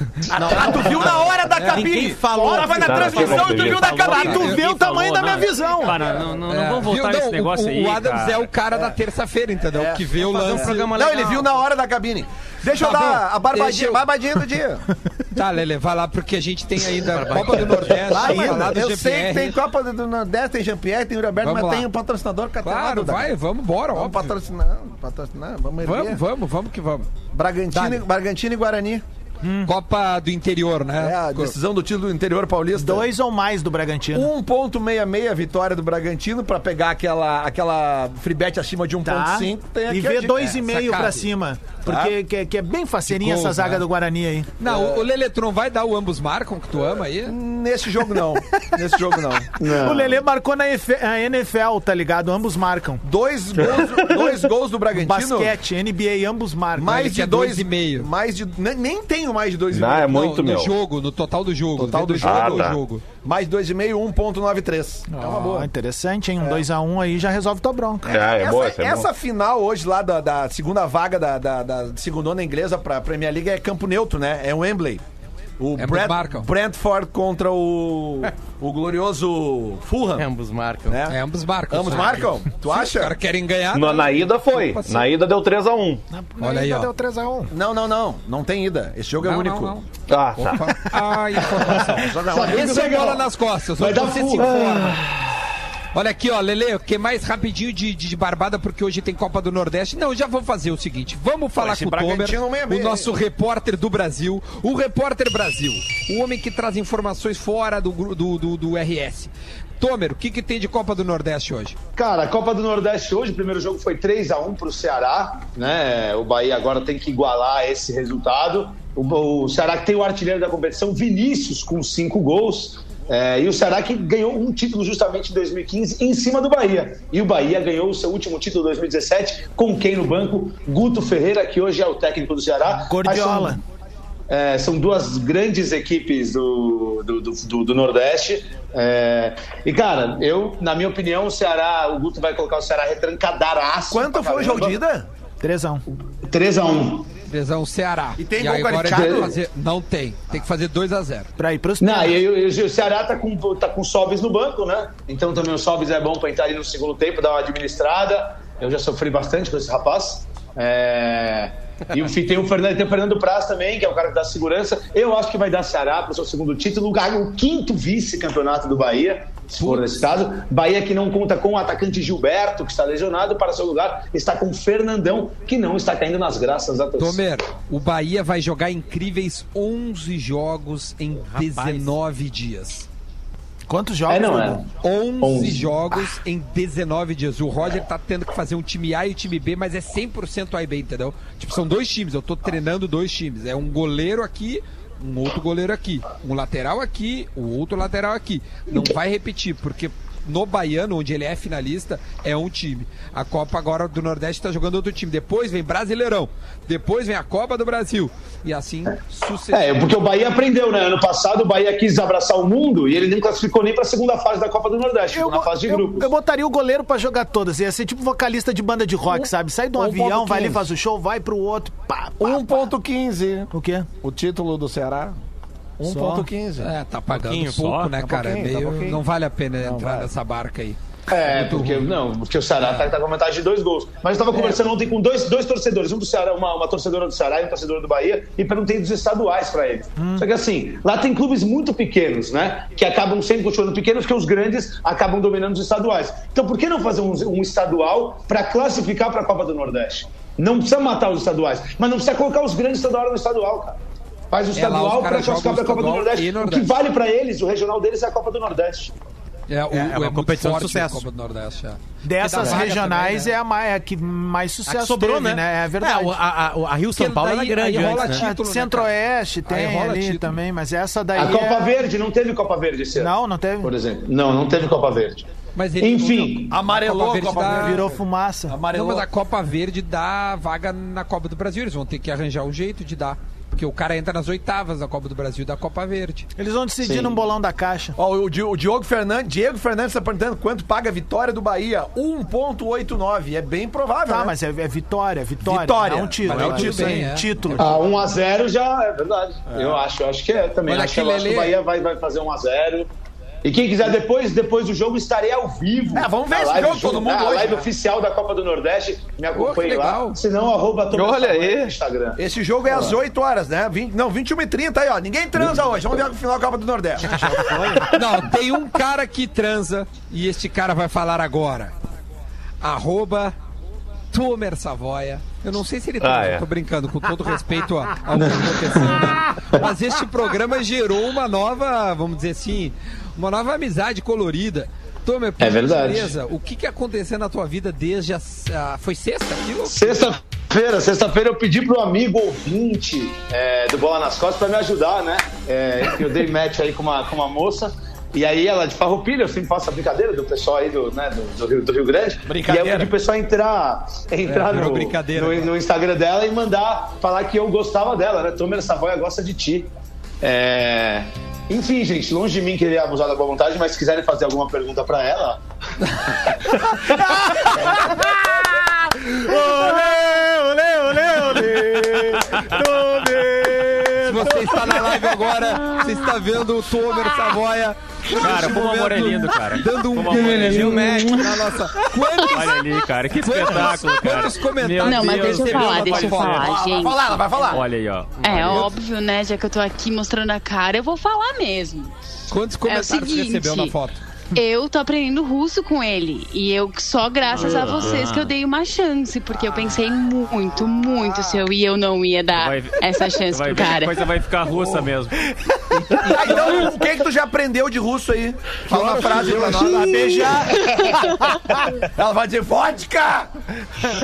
Ah, tu viu na hora da cabine. ninguém falou. Tava na Cara, transmissão e tu viu Tá na Falou, cabine. cara. Tu Ninguém vê o tamanho da falou, minha não. visão. Cara, não, não, não vamos É. Viu? voltar Não, nesse o- negócio o, aí. O Adams um cara. É. é o cara da terça-feira, entendeu? Que vê o fazer um lance. programa Não, legal. ele viu na hora da cabine. Deixa eu Tá dar bom, a barbadinha, deixa eu- barbadinha do dia. Tá, Lele, vai lá, porque a gente tem ainda a Copa do Nordeste, Lá vai ainda. falar do Eu sei que GPR. tem Copa do Nordeste, tem Jean-Pierre, tem Roberto, Vamos mas lá. tem o patrocinador É Claro, Catelado. vai, vamos embora, Vamos óbvio. patrocinar, patrocinar, um vamos Vamos, erguer. vamos, vamos que vamos. Bragantino, e- Bragantino e Guarani. Copa do interior, né? Hum. É a decisão do título do interior paulista. Dois ou mais do Bragantino. 1.66 a vitória do Bragantino pra pegar aquela, aquela free bet acima de 1.5. Tá? Tem aqui é, E a vê dica. dois e meio sacado. pra cima. Porque que, que é bem faceirinha De gol, essa zaga né? do Guarani aí. Não, é. o- o Lele, tu não vai dar o ambos marcam que tu ama aí? Nesse jogo não. Nesse jogo não. O Lelê marcou na EF a NFL, tá ligado? Ambos marcam. Dois gols, dois gols do Bragantino. Basquete, NBA, ambos marcam. Ele Mais quer de dois, dois e meio. Mais de, nem, nem tenho mais de dois Não, e é meio. muito no meu. jogo, no total do jogo. Total do Vê jogo. total do Ah, tá. jogo. Mais dois e meio, 1.93. É uma boa. Ah, interessante, hein? Um 2x1 aí já resolve tua bronca. Ah, é essa, boa, essa é essa boa. final hoje lá da, da segunda vaga da, da, da segundona inglesa pra Premier League é campo neutro, né? É o Wembley. O Ambos Brent- marcam. Brentford contra o, o glorioso Fulham, Ambos marcam. né? É, ambos marcam. Ambos Só. marcam? Tu Os caras acha? querem ganhar. Na, na ida foi. Na ida deu 3x1. Olha aí, Ainda ó. deu 3x1. Não, não, não. Não tem ida. Esse jogo é Não, único. não, não. Ah, tá. Opa. Ah, informação. Esse é bola nas costas. Vai dar tipo você se informa. Olha aqui, ó, Lele, que mais rapidinho de, de, de barbada, porque hoje tem Copa do Nordeste. Não, já vou fazer o seguinte: vamos falar esse com o Tomer, Bragantino meia o meia, nosso repórter do Brasil, o repórter Brasil, o homem que traz informações fora do, gru- do, do, do RS. Tomer, o que, que tem de Copa do Nordeste hoje? Cara, a Copa do Nordeste hoje, o primeiro jogo foi 3 a 1 para o Ceará, né? O Bahia agora tem que igualar esse resultado. O, o Ceará que tem o artilheiro da competição, Vinícius, com cinco gols. É, e o Ceará que ganhou um título justamente em 2015 em cima do Bahia. E o Bahia ganhou o seu último título em 2017 com quem no banco? Guto Ferreira, que hoje é o técnico do Ceará. Gordiola. Acho- é, são duas grandes equipes do, do, do- do- do Nordeste. É, e, cara, eu, na minha opinião, o Ceará, o Guto vai colocar o Ceará retrancadaraço. Quanto pra foi o jogo de caramba. ida? 3x1. 3x1 Lesão Ceará. E tem e gol aí agora qualificado? tem que fazer. Não tem. Tem que fazer 2 a 0 Pra ir pros Não, e, e- e o Ceará tá com, tá com o Sobis no banco, né? Então também o Sobis é bom pra entrar ali no segundo tempo, dar uma administrada. Eu já sofri bastante com esse rapaz. É, E o, fi- tem, o Fernando, tem o Fernando Praz também, que é o cara que dá segurança. Eu acho que vai dar Ceará pro seu segundo título, ganha o quinto vice-campeonato do Bahia, se for nesse caso. Bahia que não conta com o atacante Gilberto, que está lesionado para seu lugar, está com o Fernandão, que não está caindo nas graças da torcida. Tomer, o Bahia vai jogar incríveis 11 jogos em 19 dias. Quantos jogos? É, não, Dudu? é. 11, 11. jogos em 19 dias. O Roger tá tendo que fazer um time A e um time B, mas é 100% A e B, entendeu? Tipo, são dois times, eu tô treinando dois times. É um goleiro aqui, um outro goleiro aqui. Um lateral aqui, o outro lateral aqui. Não vai repetir, porque no Baiano, onde ele é finalista, é um time. A Copa agora do Nordeste tá jogando outro time. Depois vem Brasileirão. Depois vem a Copa do Brasil. E assim sucessivamente. É, porque o Bahia aprendeu, né? Ano passado o Bahia quis abraçar o mundo e ele nem classificou nem para a segunda fase da Copa do Nordeste, ficou na bo- fase de eu- grupos. eu botaria o goleiro pra jogar todas. Ia ser tipo vocalista de banda de rock, sabe? Sai de um ou avião, Bob vai ali, Kings. faz o show, vai pro outro. Pá, pá. 1.15. O quê? O Um título do Ceará. 1.15. É, tá pagando Pouquinho pouco, só. né, Tá cara? É pouquinho, tá meio... pouquinho. não vale a pena entrar vale. nessa barca aí. É, porque, não, porque o É. Ceará tá, tá com vantagem de dois gols. Mas eu estava conversando ontem com dois, dois torcedores, um do Ceará, uma, uma torcedora do Ceará e um torcedor do Bahia, e perguntei dos estaduais para eles. Hum. Só que assim, lá tem clubes muito pequenos, né? Que acabam sempre continuando pequenos, porque os grandes acabam dominando os estaduais. Então por que não fazer um, um estadual para classificar para a Copa do Nordeste? Não precisa matar os estaduais, mas não precisa colocar os grandes toda hora no estadual, cara. Faz o É, lá os estadual para caras classificar jogam para a Copa do estadual Nordeste. e O que Nordeste. vale para eles, o regional deles é a Copa do Nordeste. É, o, é uma muito competição de forte sucesso. a Copa do Nordeste, é. Dessas vaga regionais também, é a, mais, a que mais sucesso A que sobrou, teve, né? É verdade. É. É, o- a, a- a Rio São Porque Paulo daí- era grande aí rola antes, né? título. né, Centro-Oeste cara? Aí tem rola ali título. também, mas essa daí. A é- Copa Verde, não teve Copa Verde esse ano. Não, não teve. por exemplo. Não, não teve Copa Verde. Mas ele- Enfim, Amarelou a Copa Verde dá- tá Virou fumaça. Não, mas a Copa Verde dá vaga na Copa do Brasil. Eles vão ter que arranjar um jeito de dar. Porque o cara entra nas oitavas da Copa do Brasil e da Copa Verde. Eles vão decidir Sim. num bolão da caixa. Ó, o, Di- o Diogo Fernandes, Diego Fernandes tá perguntando quanto paga a vitória do Bahia. 1.89. É bem provável, Tá, né? mas é, é vitória, vitória. Vitória. Não é um título. Mas é um título, sim, bem, é. título. Ah, a 1x0 já é verdade. Eu acho, eu acho que é também. Olha acho, que aqui, eu acho que o Lelê. Bahia vai, vai fazer 1x0. E quem quiser depois, depois do jogo, estarei ao vivo. É, vamos ver Na esse live jogo, do todo mundo na hoje, live né? oficial da Copa do Nordeste. Me acompanhe que lá. legal. Se não, arroba Thomas Olha Samuel aí. no Instagram. Esse jogo é às 8 horas, né? 20, não, 21 e 30 aí, ó. Ninguém transa um. hoje. Vamos ver o final da Copa do Nordeste. Não, tem um cara que transa e este cara vai falar agora. Arroba Tomer Savoia. Eu não sei se ele transa, Ah, é. tô brincando, com todo respeito a- ao que aconteceu. né? Mas este programa gerou uma nova, vamos dizer assim, uma nova amizade colorida. Tomer, por É verdade. gentileza, o que, que aconteceu na tua vida desde a, a- Foi sexta aquilo? Sexta-feira, sexta-feira eu pedi pro amigo ouvinte é, do Bola nas Costas pra me ajudar, né? É, eu dei match aí com uma, com uma moça. E aí ela de farroupilha, eu sempre faço a brincadeira do pessoal aí do, né, do, do Rio, do Rio Grande. Brincadeira. E aí eu pedi pro pessoal entrar, entrar É, virou no, brincadeira, então. no- cara. no Instagram dela e mandar falar que eu gostava dela, né? Tomer Savoia gosta de ti. É, Enfim, gente, longe de mim querer abusar da boa vontade, mas se quiserem fazer alguma pergunta pra ela, Se você está na live agora, você está vendo o Tomer Savoia. Cara, neste como o amor é momento, lindo, cara. Dando um Como o amor é grande lindo. match na nossa. Quantos Olha ali, cara, que Quantos- espetáculo, cara. quantos comentários Meu Não, mas Deus, deixa eu Deus, falar, não deixa eu pode ser. falar, Vai gente. falar, ela vai falar. Olha aí, ó. É óbvio, né? Já que eu tô aqui mostrando a cara, eu vou falar mesmo. Quantos comentários você É seguinte. recebeu na foto? Eu tô aprendendo russo com ele. E eu só graças Ah. a vocês que eu dei uma chance, porque eu pensei muito, muito se eu ia ou não ia É, dar Vai ver- essa chance Vai pro ver que a cara. coisa vai ficar russa mesmo. Tá, então, o que que tu já aprendeu de russo aí? Fala uma frase pra nós. Ela beijar. Ela vai dizer vodka!